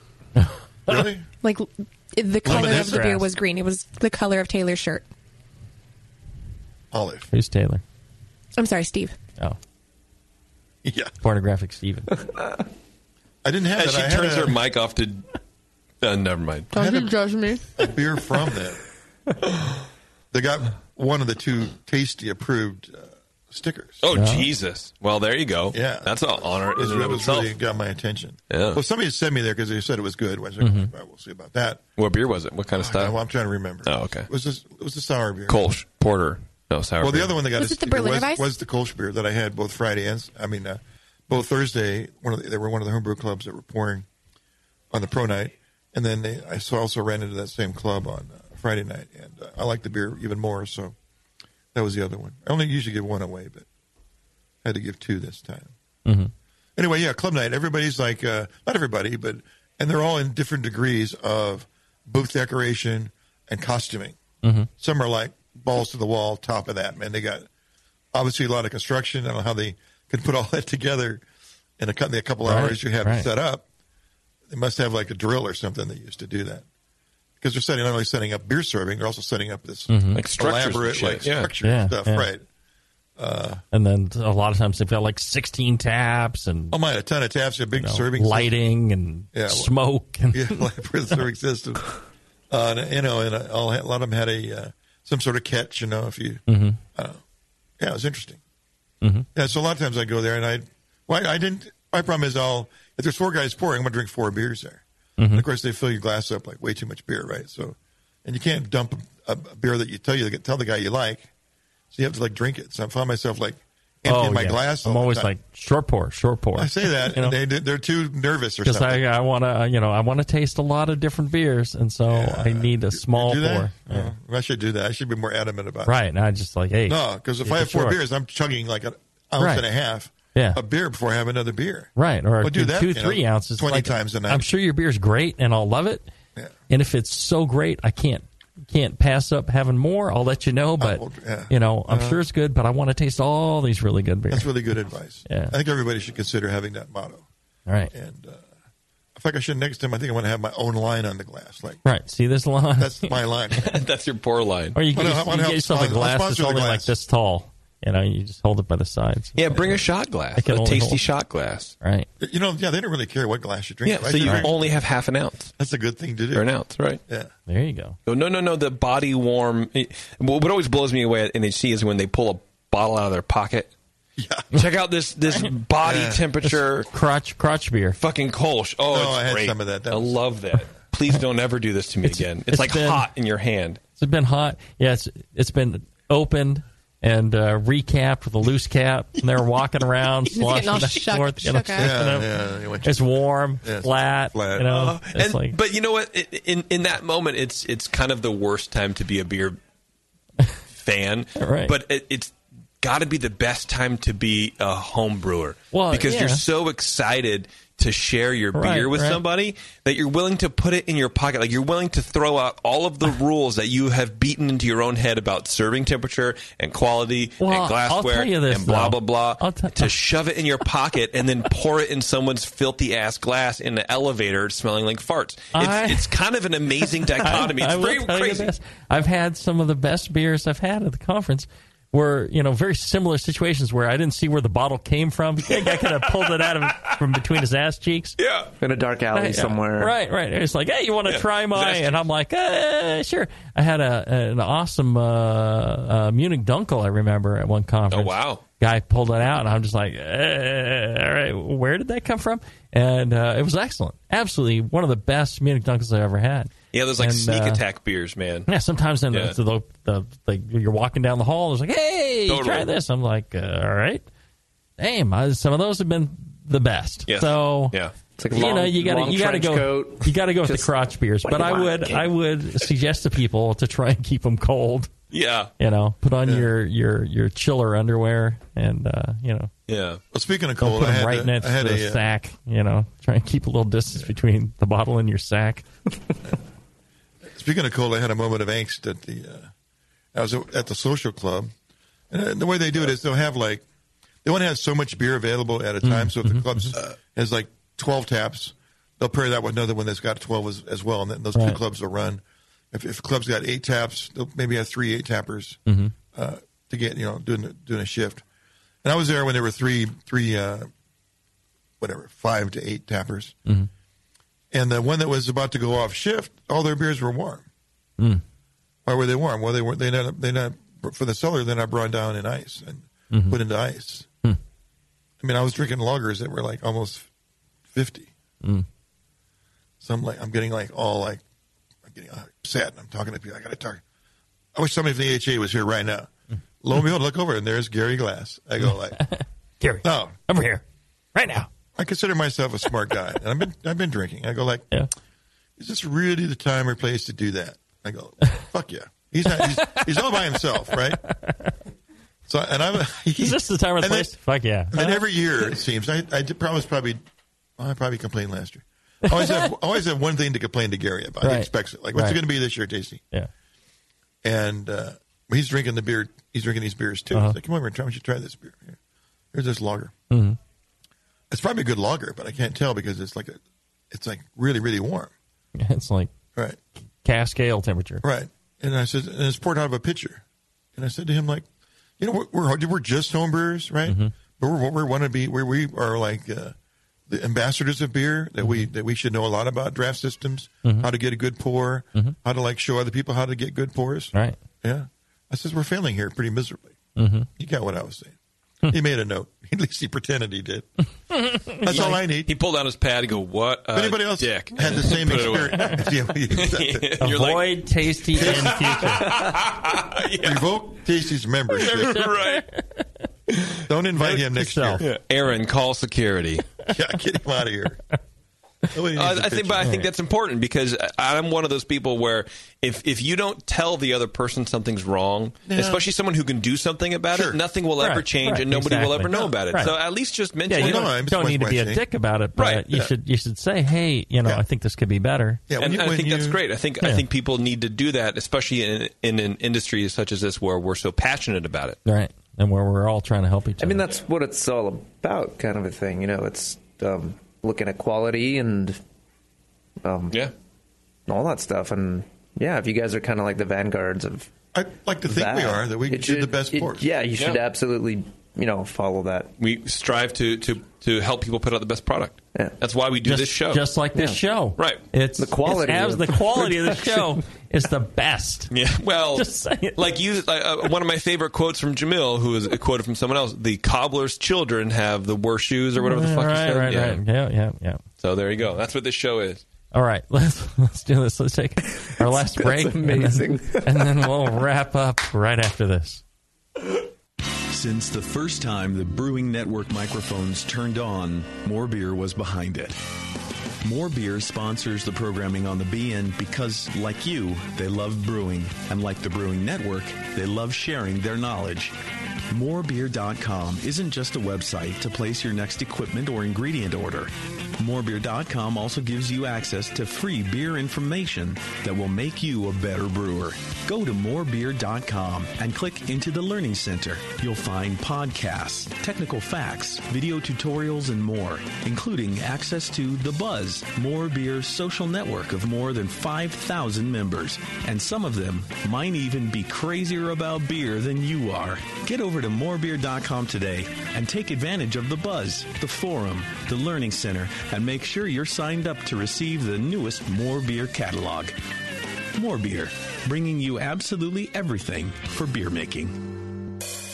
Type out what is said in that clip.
Really? Like l- the color of the Lemongrass. beer was green. It was the color of Taylor's shirt. Olive. Who's Taylor? I'm sorry, Steve. Oh, yeah. Pornographic Steven. I didn't have As that. I she had turns a- her mic off to. Uh, never mind. I had a judge me. a beer from them. They got one of the two tasty approved uh, stickers. Oh Jesus! Well, there you go. Yeah. that's an honor It Oh, in and of was itself. really got my attention. Yeah. Well, somebody sent me there because they said it was good. I was like, Mhm. "Well, we'll see about that. What beer was it? What kind of Oh, style? I'm trying to remember. Oh, okay. It was this? It was the sour beer. Kolsch, porter, no sour. Well, the beer. other one they got Was a it the sticker Berliner was, Weiss? was the Kolsch beer that I had both Friday and I mean, uh, both Thursday. One of the, they were one of the homebrew clubs that were pouring on the pro night, and then they, I so also ran into that same club on uh, Friday night, and uh, I liked the beer even more. So that was the other one. I only usually give one away, but I had to give two this time. Mhm. Anyway, yeah, club night. Everybody's like, uh, not everybody, but and they're all in different degrees of booth decoration and costuming. Mhm. Some are like balls to the wall top of that, man. They got obviously a lot of construction. I don't know how they could put all that together in a, cou- the couple Right, hours you have right. set up. They must have like a drill or something that used to do that. Because they're setting not only setting up beer serving, they're also setting up this Mhm. Like structures and elaborate shit. like Yeah. structure Yeah, stuff, yeah. right? Uh, and then a lot of times they've got like 16 taps and oh my, a ton of taps, a big you know, serving system. lighting and Yeah, well- smoke and yeah, labyrinth serving system. Uh, and, you know, and uh, all, a lot of them had a uh, some sort of catch. You know, if you, Mhm. I don't know. yeah, it was interesting. Mhm. Yeah, so a lot of times I go there and I, well, I, I didn't. My problem is I'll if there's four guys pouring, I'm gonna drink four beers there. Mhm. And of course, they fill your glass up like way too much beer, right? So, and you can't dump a, a beer that you tell you tell the guy you like, so you have to like drink it. So I found myself like emptying my Oh, yeah. glass. all I'm the always time. like short pour, short pour. I say that, you know? and they they're too nervous or because something. I, I want to you know I want to taste a lot of different beers, and so I need a small do that? pour. Yeah. Oh, I should do that. I should be more adamant about it. Right, and I just like hey No, because if keep I it have four short. beers, I'm chugging like an ounce Right. and a half Yeah. of beer before I have another beer. right, or Well, do two- that, two you know, three ounces, 20 like, times a night. I'm sure your beer's great, and I'll love it. Yeah. And if it's so great, I can't can't pass up having more. I'll let you know, but yeah. you know I'm Uh, sure it's good, but I want to taste all these really good beers. That's really good advice. Yeah. I think everybody should consider having that motto. All right. And uh, in fact, I should next time. I think I want to have my own line on the glass. Like Right, see this line, that's my line. That's your pour line. or you, Well, get- no, I you wanna get help yourself a sponsor- I'll glass that's sponsor the only like glass. this tall. You know, you just hold it by the sides. Yeah, bring a shot glass, I can a only tasty hold- shot glass. Right. You know, yeah, they don't really care what glass you drink. Yeah, right? so you drink- only have half an ounce That's a good thing to do. or an ounce, right? Yeah. There you go. No, no, no, no. The body warm. It, what always blows me away at NHC is when they pull a bottle out of their pocket. Yeah. Check out this this body Yeah. temperature Crotch crotch beer. fucking Kolsch. Oh, No, it's I had great. some of that. That I was- love that. Please don't ever do this to me again. It's, it's like been- hot in your hand. It's been hot. Yeah, it's it's been opened and uh, recapped with a loose cap, and they're walking around, He's getting all sloshing back shook- and forth. you know, shook out. you know. Yeah, yeah, what you- It's warm, Yeah, it's flat, flat. You know, Uh, it's uh-huh. And- like but you know what? It, in in that moment, it's it's kind of the worst time to be a beer fan. Right. But it, it's got to be the best time to be a home brewer Well, because you're yeah. so excited to share your beer Right, with right. somebody that you're willing to put it in your pocket like you're willing to throw out all of the rules that you have beaten into your own head about serving temperature and quality Well, and glassware I'll tell you this, and blah though. blah blah I'll tell- to shove it in your pocket and then pour it in someone's filthy ass glass in the elevator smelling like farts. It's, I- it's kind of an amazing I- dichotomy. It's I will very tell you crazy. this. I've had some of the best beers I've had at the conference. Were you know very similar situations where I didn't see where the bottle came from. I think I could have pulled it out of from between his ass cheeks. Yeah. in a dark alley Yeah. somewhere. Right, right. It's like, hey, you want to Yeah. try my? Disaster. And I'm like, uh, sure. I had a an awesome uh, uh, Munich Dunkel. I remember at one conference. Oh, wow. Guy pulled it out, and I'm just like, uh, all right, where did that come from? And uh, it was excellent. Absolutely, one of the best Munich Dunkels I've ever had. Yeah, there's like And, sneak uh, attack beers, man. Yeah, sometimes then Yeah. the, the, the, like you're walking down the hall. There's like, hey, Totally. try this. I'm like, uh, all right. Damn, I, some of those have been the best. Yes. So Yeah. It's like you long, know you got long to you got to trench go coat. you got to go with Just- the crotch beers. what do But you I want, would kid? I would suggest to people to try and keep them cold. Yeah. You know, put on your your your chiller underwear and uh, you know Yeah. Well, speaking of don't cold, put I them had right a, next I had to the a, uh, sack. You know, try and keep a little distance between the bottle and your sack. Speaking of cold, I had a moment of angst at the. Uh, I was at the social club, and uh, the way they do it is they'll have like they want to have so much beer available at a time. So if the club uh, has like twelve taps, they'll pair that with another one that's got twelve as, as well, and then those Right. two clubs will run. If if a club's got eight taps, they'll maybe have three eight tappers uh, to get you know doing doing a shift. And I was there when there were three three uh, whatever five to eight tappers and the one that was about to go off shift, all their beers were warm. Mm. Why were they warm? Well, they were they not they not for the cellar. They're not brought down in ice and put into ice. Hmm. I mean, I was drinking lagers that were like almost fifty. Mm. So I'm like, I'm getting like all like, I'm getting upset, and I'm talking to people. I got to talk. I wish somebody from the AHA was here right now. Lo and behold, look over, and there's Gary Glass. I go like, Gary, no, over here, right now. I consider myself a smart guy, and I've been I've been drinking. I go like, Yeah. is this really the time or place to do that? I go, fuck yeah. He's not. He's, he's all by himself, right? So, and I'm. Is this the time or the and then- place? Fuck yeah. and then every year it seems I, I did promise probably well, I probably complained last year. I always have I always have one thing to complain to Gary about. Right. He expects it. Like what's Right. it going to be this year, Tasty? yeah. And uh, But he's drinking the beer. He's drinking these beers too. Uh-huh. He's like, come over and try. We should try this beer. Here. Here's this lager. Mhm. It's probably a good lager, but I can't tell because it's like a, it's like really really warm. It's like Right. cask ale temperature. Right. And I said, and it's poured out of a pitcher. And I said to him, like, you know, we're we're, we're just homebrewers, right? Mm-hmm. But we're, we're want to be where we are like uh, the ambassadors of beer that we Mm-hmm. that we should know a lot about draft systems, Mhm. how to get a good pour, Mm-hmm. Mhm. how to like show other people how to get good pours. Right. Yeah. I says we're failing here pretty miserably. Mm-hmm. Mhm. You got what I was Hmm. saying. he made a note. At least he pretended he did. That's all I need. He pulled out his pad and go, "What? Uh, anybody else dick had the same Put it away. experience. Yeah, exactly. You're like- Avoid tasty in future. Revoke Casey's membership. right. Don't invite him next year. yourself. Yeah, Aaron, call security. get him out of here. Nobody needs Uh, a I think, picture. but I think that's important because I- I'm one of those people where if if you don't tell the other person something's wrong, No. especially someone who can do something about Sure. it, nothing will ever Right, change, right, and nobody will exactly. ever know about it. Right. So at least just Yeah, mention. you it. don't, no, I'm just don't need to be a questioning. dick about it, but Right, you yeah. should you should say, hey, you know, Yeah. I think this could be better. Yeah, when and you- I when think that's you- great. I think Yeah. I think people need to do that, especially in, in an industry such as this where we're so passionate about it. Right, and where we're all trying to help each I other. mean, that's what it's all about, kind of a thing. You know, it's um, looking at quality and um, Yeah. all that stuff. And yeah, if you guys are kind of like the vanguards of I like to think that, we are that we it do the should- best it- pours. Yeah, you should Yeah. absolutely, you know, follow that. We strive to to to help people put out the best product. Yeah. That's why we do this show. just like this Yeah. show. Right. It's The quality It's, of- the quality of the show is the best. Yeah. Well, Just say it. like you, like, uh, one of my favorite quotes from Jamil, who is a quote from someone else: "The cobbler's children have the worst shoes, or whatever the fuck right, you said." right, yeah. right. Yeah, yeah, yeah. So there you go. That's what this show is. All right, let's let's do this. Let's take our last break. and then- amazing. and then we'll wrap up right after this. Since the first time the Brewing Network microphones turned on, More Beer was behind it. More Beer sponsors the programming on the BN because, like you, they love brewing, and like the Brewing Network, they love sharing their knowledge. Morebeer.com isn't just a website to place your next equipment or ingredient order. Morebeer.com also gives you access to free beer information that will make you a better brewer. Go to morebeer.com and click into the Learning Center. You'll find podcasts, technical facts, video tutorials, and more, including access to The Buzz, More Beer's social network of more than 5,000 members. And some of them might even be crazier about beer than you are. Get over to morebeer.com today and take advantage of The Buzz, the forum, the Learning Center, and make sure you're signed up to receive the newest More Beer catalog. More Beer, bringing you absolutely everything for beer making.